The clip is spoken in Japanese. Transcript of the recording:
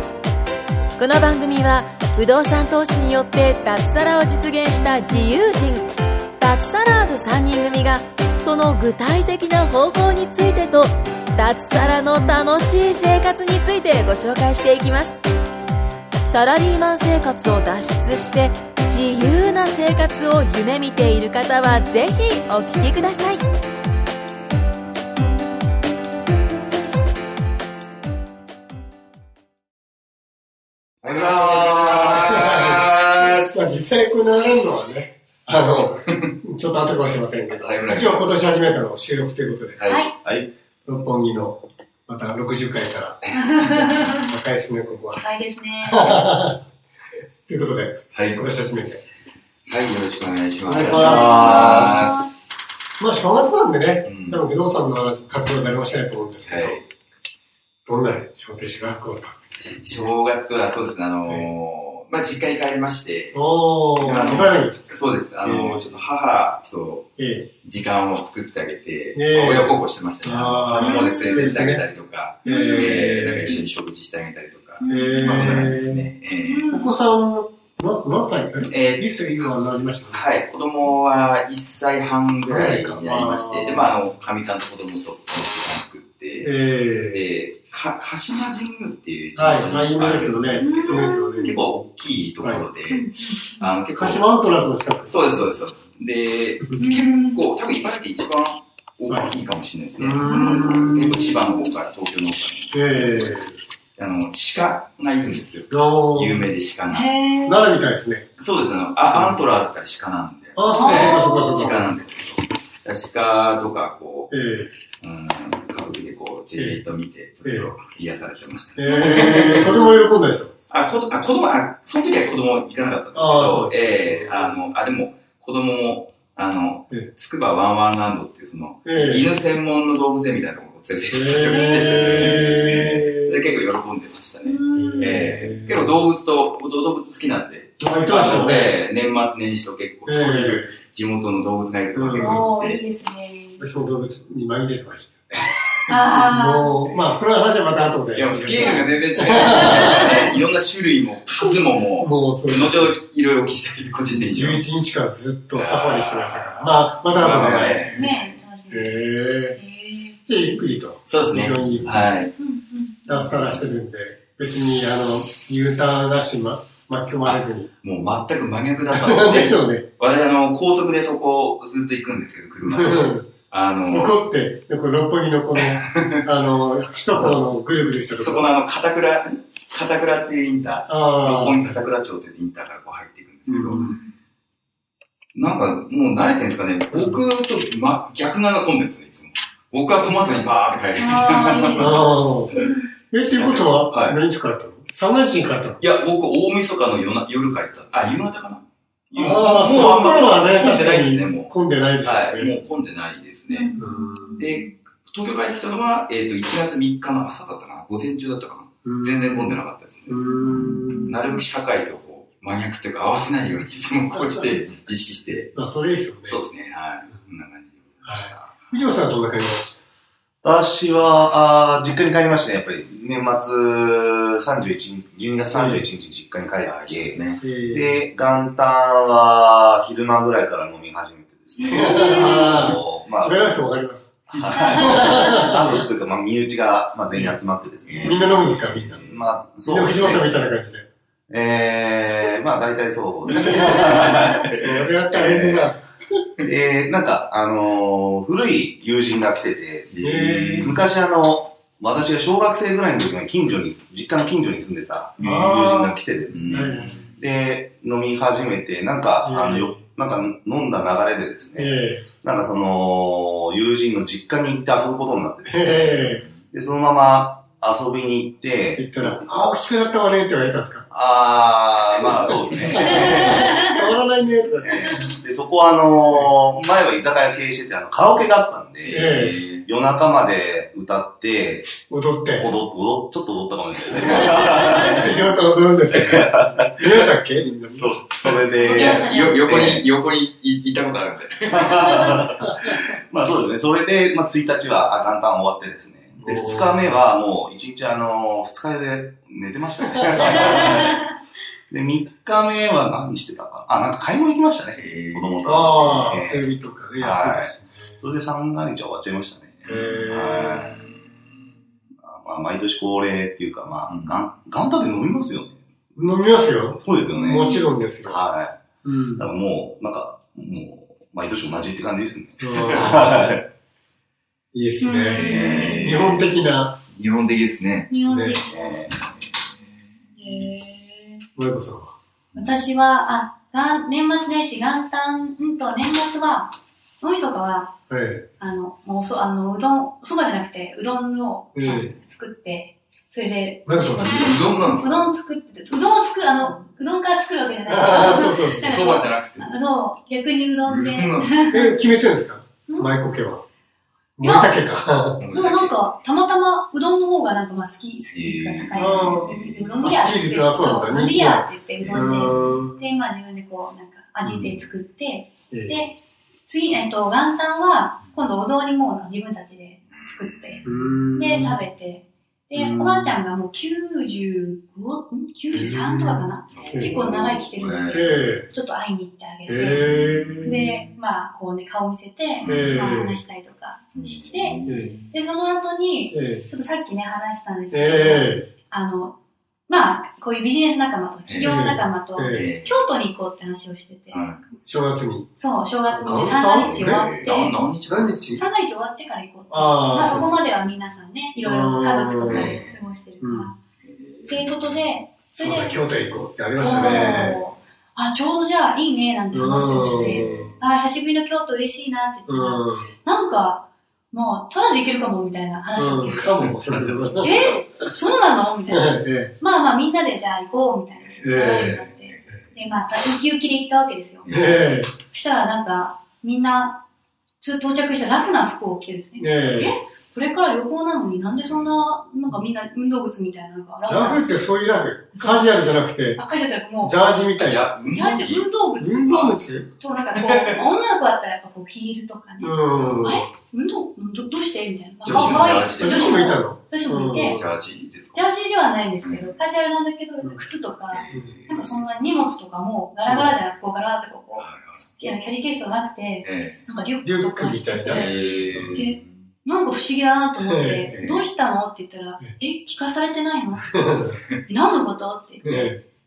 この番組は不動産投資によって脱サラを実現した自由人脱サラーズ3人組がその具体的な方法についてと脱サラの楽しい生活についてご紹介していきますサラリーマン生活を脱出して自由な生活を夢見ている方はぜひお聞きくださいおはようございます。まあ、実際これ習うのはね、あ の、ちょっと後かもしれませんけど、はい今日今年始めたの収録ということで、はい。はい。六本木の、また60回から、若いですね、ここは。高いですね。ということで、はい。今年初めて。はい。よろしくお願いします。お願いしはままあ、正月なんでね、うん多分不動産の話活動は誰もしないと思うんですけど、い。どんな小説師が久保さん。正月はそうですね、あのー、まあ、実家に帰りまして、おー、あの茨城。そうです、あのえー、えちょっと母とええ。時間を作ってあげて、ええまあ親孝行してましたね。あ初ー詣連れてってあげたりとか、えええーなんか一緒に食事してあげたりとか、えまあ、そんな感じですね。えうんお子さんは、な何歳かえーいつ今なりましたい。はい、子供は1歳半ぐらいになりましあて、ーで、まあ、あの、かみさんと子供とこの時間作って、ええ。で、か、鹿島神宮っていうはい、神まあ、有社が名あでるすよね。有名ですよね。結構大きいところで、あの、結構、鹿島アントラスの近くです。そうです、そうです、そうです。で、結構、多分茨城で一番大きいかもしれないですね。はいそうーんの結構千葉の方から東京の方えから、あの、鹿がいるんですよ。えー。有名で鹿が。へー奈良みたいですね。そうです、あの、あアントラーだったら鹿なんで、ああ、そうか、そうか、そう鹿か。なんですけど、鹿とか、こう、えうん、歌舞伎でこう、じーっと見て、ちょっと癒されてましたえね。ええ子供喜んだでしょ。あ、こあ子供、あ、その時は子供行かなかったんあーそうですけど、ええあの、あ、でも、子供も、あのえ、つくばワンワンランドっていう、その、ええ犬専門の動物園みたいなところを連れて行ってきて、えでえ結構喜んでましたね。うんええ結構動物と、動物好きなんで、ー。あ、言ってましたよね。ええ年末年始と結構、えそういうえ地元の動物がいるとか結構行おーっいいて、ですね。私も動物にまみれてました。あもう、まあ、これは話はまた後で。いや、スケールが全 然違いますからね。いろんな種類も、数ももう、もう、それ、後ほどいろいろ聞きたい個人的には。 11日間ずっとサファリしてましたから。まあ、また後で。ーね楽しみえです。えで、ゆっくりと、そう非ですね。常にはい。脱サラしてるんで、別に、あの、U ターンなし、ま、巻き込まれずに。もう全く真逆だったの でしで、ょうね。私あの、高速でそこをずっと行くんですけど、車で。あその、こって、この六本木のこの、 あの、首都高のぐるぐるしたとそここのあの、片倉、片倉っていうインター、六ああ、本木片倉町っていうインターからこう入っていくんですけど、うんなんかもう慣れてるんですかね、僕と、ま、逆側が混んでるんですよ、いつも。僕は困ったにバーって帰るんですあああ。え、っていうことは、はい何時からったの三月時に帰ったの いや、僕、大晦日の夜な夜帰った。あ、夕方かなああ、そのん頃はね、混んでな確いかですにね、も混んでないでう。しょはうい、ね。もう混んでないですーね。うんで、東京帰ってきたのは、えっ、と、1月3日の朝だったかな、午前中だったかな。全然混んでなかったですね。うん。なるべく社会とこう、真逆というか合わせないように、いつもこうして、意識して、まあ、それいいですよね。そうですね、はい。こんな感じでました。藤本さんはどんな感じ私は、あー実家に帰りましたね。やっぱり、年末31日、12月31日に実家に帰はい、っそうですて、ね。ええで、元旦は昼間ぐらいから飲み始めてですね。ああのまあ、あ、食べなくてもわかります。家族というか、まあ、身内が、まあ、全員集まってですね。みんな飲むんですか、みんな。まあ、みんそなうで藤す本さんみね。たいな感じで。えー、まあ、大体そうです ね。それは大変だな。で、なんか、あのー古い友人が来てて、えー昔あの、私が小学生ぐらいの時に近所に、実家の近所に住んでた友人が来ててですね、うんで、飲み始めて、なんか、あの、えーよ、なんか飲んだ流れでですね、えなんかその、友人の実家に行って遊ぶことになってえ。えて、で、そのまま遊びに行っえ。て、言ったら、ああ、大きくなったわねって言われたんですか あー、まあそうですね。あわらないね、とかって。で、そこはあのー前は居酒屋経営してて、あの、カラオケがあったんで、え夜中まで歌って、踊って。踊っ、踊っちょっと踊ったかもしれない 一応踊るんですよ。見ましたっけみんな。そう。それで、いやよ横えに、横にいいたことあるんで。まあそうですね。それで、まあ1日は、あ、元旦終わってですね。で、おー2日目はもう1日あのー、2日で寝てましたね。で、3日目は何してたかなあ、なんか買い物行きましたね。え子供と。ああ、ええ整理とかね、安いですね。それで三が日は終わっちゃいましたね。へーはいまあ、毎年恒例っていうか、まうんあ、元元旦で飲みますよね。飲みますよ。そうですよね。もちろんですよ。はうんい。だからもう、なんか、もう、毎年同じって感じ ですね。あーいいですね。えー日本的な、日本的ですね。日本で。えーへー萌子さんは。私は、あ、がん年末年始、元旦、うんと、年末は、大晦日は、えあの、もうそ、あの、うどん、そばじゃなくて、うどんをええ作って、それで、なんかそうどんなんですうどん作って、うどんを作る、あの、うどんから作るわけじゃああ、なそうそうかそばじゃなくて。い。うどん、逆にうどんで。うどんなんもでそう。え、決めてるんですかうん舞子家は。い森や田家か。すうなんか、たまたま、うどんの方がなんかまあ好き、好き率があ高い。あうどんリアあって言って、好き率はそうなんだうどんリアって言って、うどんで。ー。で、まあ自分でこう、なんか味で作って、ええで、次、えっと、元旦は、今度お雑煮もう自分たちで作って、うーんで、食べて、で、うんおばあちゃんがもう95、ん ?93 とかかな結構長生きしてるんええちょっと会いに行ってあげえて、えで、まあこうね、顔見せて、ええまあ話したりとかして、ええで、その後に、えちょっとさっきね、話したんですけど、えあの、まあ、こういうビジネス仲間と、企業仲間と、えええ京都に行こうって話をしてて、は正月に。そう、正月に簡三単が日終わって、い。な何日だ何日三が日終わってから行こうって。まあ、そこあまでは皆さんね、いろいろ家族とかで過ごしてるかうんら。っていうことで、あ、そそうれだ、で、京都へ行こうってありましたね。そう、あ、ちょうどじゃあいいね、なんてう話をして、ん。あ、久しぶりの京都嬉しいなって言ってうん。たら、なんか、もう、ただで行けるかも、みたいな話を聞うん、かも。ええそうなのみた いな。えまあまあ、みんなでじゃあ行こう、みたいな。えになって。で、まあ、ウキウキで行ったわけですよ。ええそしたらなんか、みんな、普通到着したらラフな服を着てるんですね。ええこれから旅行なのになんでそんな、なんかみんな運動靴みたいなのがララフってそういうラフ。カジュアルじゃなくて、フ赤いじゃったらもう、ジャージみたいじな。ゃあ、運じゃあ運動靴運動靴となんかこう、女の子だったらやっぱこうヒールとかね、うん。あれ運動ど、どうしてみたいな。女子も可愛いジャージ女子もいたの女子もいて、ジャージですジャージではないんですけうど、んカジュアルなんだけど、靴とか、なんかそんな荷物とかもガラガラじゃなくこうガラってこう、こうキャリーケースとかなくて、えなんかリュックとかしてリュックみたいなて、えなんか不思議だなと思っえて、えどうしたのって言ったら、え、聞かされてないのえ何のことって言って、